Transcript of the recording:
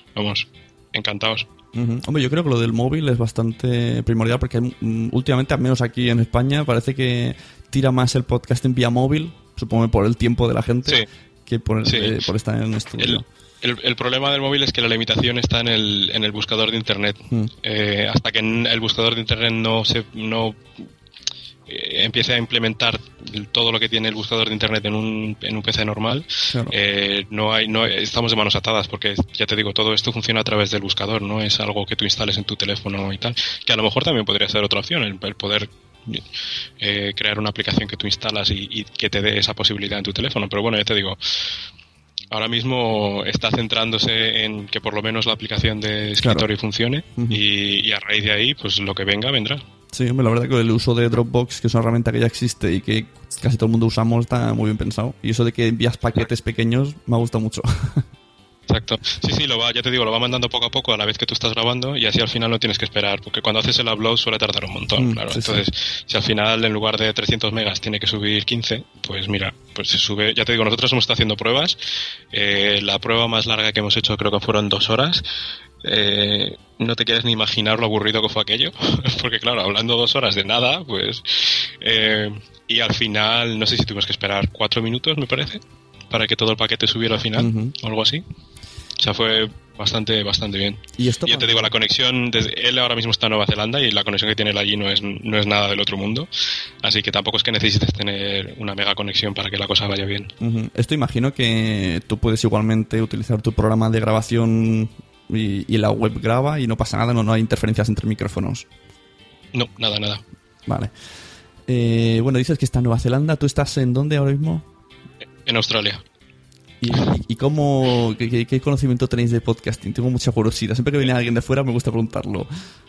vamos, encantados. Hombre, yo creo que lo del móvil es bastante primordial porque mm, últimamente, al menos aquí en España, parece que tira más el podcast en vía móvil, supongo por el tiempo de la gente, que por, eh, por estar en estudio. El, problema del móvil es que la limitación está en el, en el buscador de internet. Mm. Eh, hasta que el buscador de internet no se no eh, empiece a implementar todo lo que tiene el buscador de internet en un, en un PC normal, eh, no hay, no estamos de manos atadas porque ya te digo, todo esto funciona a través del buscador, no es algo que tú instales en tu teléfono y tal, que a lo mejor también podría ser otra opción, el, poder crear una aplicación que tú instalas y, y, que te dé esa posibilidad en tu teléfono. Pero bueno, ya te digo, ahora mismo está centrándose en que por lo menos la aplicación de escritorio funcione y, a raíz de ahí, pues lo que venga, vendrá. Sí, la verdad que el uso de Dropbox, que es una herramienta que ya existe y que casi todo el mundo usamos, está muy bien pensado. Y eso de que envías paquetes pequeños me ha gustado mucho. Exacto. Sí, sí, lo va, ya te digo, lo va mandando poco a poco a la vez que tú estás grabando y así al final no tienes que esperar, porque cuando haces el upload suele tardar un montón, Mm, claro. sí, sí. Entonces, si al final en lugar de 300 megas tiene que subir 15, pues mira, pues se sube. Ya te digo, nosotros hemos estado haciendo pruebas. Eh, la prueba más larga que hemos hecho creo que fueron dos horas. Eh, no te quieres ni imaginar lo aburrido que fue aquello, porque claro, hablando dos horas de nada, pues... eh, y al final, no sé si tuvimos que esperar cuatro minutos, me parece, para que todo el paquete subiera al final, o algo así. O sea, fue bastante, bastante bien. Y esto ya te digo, la conexión, desde, él ahora mismo está en Nueva Zelanda y la conexión que tiene él allí no es, no es nada del otro mundo. Así que tampoco es que necesites tener una mega conexión para que la cosa vaya bien. Esto imagino que tú puedes igualmente utilizar tu programa de grabación y, y la web graba y no pasa nada, no, no hay interferencias entre micrófonos. No, nada, nada. Vale. Eh, bueno, dices que está en Nueva Zelanda. ¿Tú estás en dónde ahora mismo? En Australia. ¿Y, cómo, qué- qué conocimiento tenéis de podcasting? Tengo mucha curiosidad. Siempre que viene alguien de fuera me gusta preguntarlo.